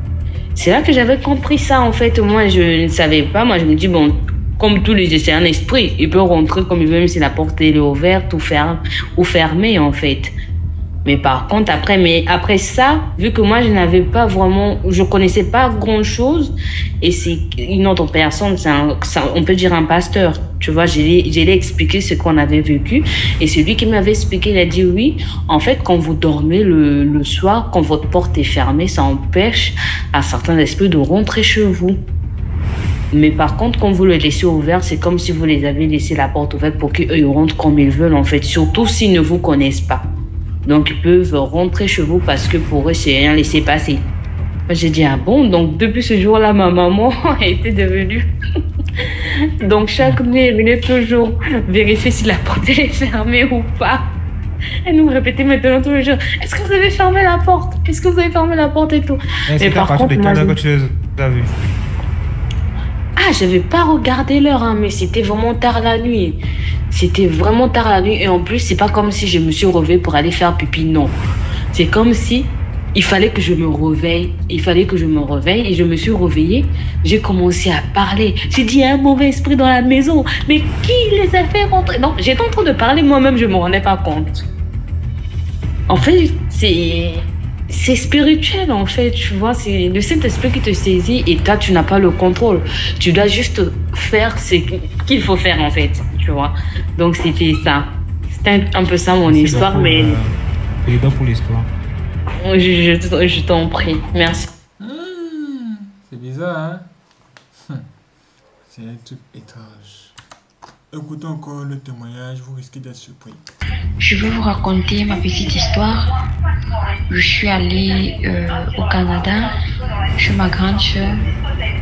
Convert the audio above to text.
C'est là que j'avais compris ça, en fait. Moi, je ne savais pas. Moi, je me dis, bon, comme tous les c'est un esprit. Il peut rentrer comme il veut, même si la porte est ouverte ou, ferme, ou fermée, en fait. Mais par contre, après, mais après ça, vu que moi, je n'avais pas vraiment, je connaissais pas grand chose, et c'est une autre personne, c'est on peut dire un pasteur, tu vois, j'ai expliqué ce qu'on avait vécu, et c'est lui qui m'avait expliqué, il a dit oui, en fait, quand vous dormez le, le soir, quand votre porte est fermée, ça empêche à certains esprits de rentrer chez vous. Mais par contre, quand vous le laissez ouvert, c'est comme si vous les avez laissé la porte ouverte pour qu'ils rentrent comme ils veulent, en fait, surtout s'ils ne vous connaissent pas. Donc, ils peuvent rentrer chez vous parce que pour eux, c'est rien laisser passer. J'ai dit, ah bon, donc depuis ce jour-là, ma maman a été devenue. donc, chaque nuit, elle venait toujours vérifier si la porte est fermée ou pas. Elle nous répétait maintenant tous les jours Est-ce que vous avez fermé la porte? Est-ce que vous avez fermé la porte et tout Et, par contre, moi, je... tu as vu Ah, je n'avais pas regardé l'heure, hein, mais c'était vraiment tard la nuit. C'était vraiment tard la nuit et en plus, c'est pas comme si je me suis réveillée pour aller faire pipi, non. C'est comme si il fallait que je me réveille, il fallait que je me réveille et je me suis réveillée. J'ai commencé à parler. J'ai dit, il y a un mauvais esprit dans la maison. Mais qui les a fait rentrer? Non, j'étais en train de parler moi-même, je me rendais pas compte. En fait, c'est c'est spirituel en fait, tu vois, c'est le Saint-Esprit qui te saisit et toi tu n'as pas le contrôle. Tu dois juste faire ce qu'il faut faire en fait, tu vois. Donc c'était ça. C'était un, peu ça mon histoire, mais... Euh, pour l'histoire. Je, je, je t'en prie, merci. Hmm, c'est bizarre, hein? C'est un truc étrange. Écoutons encore le témoignage, vous risquez d'être surpris. Je vais vous raconter ma petite histoire. Je suis allée euh, au Canada chez ma grande soeur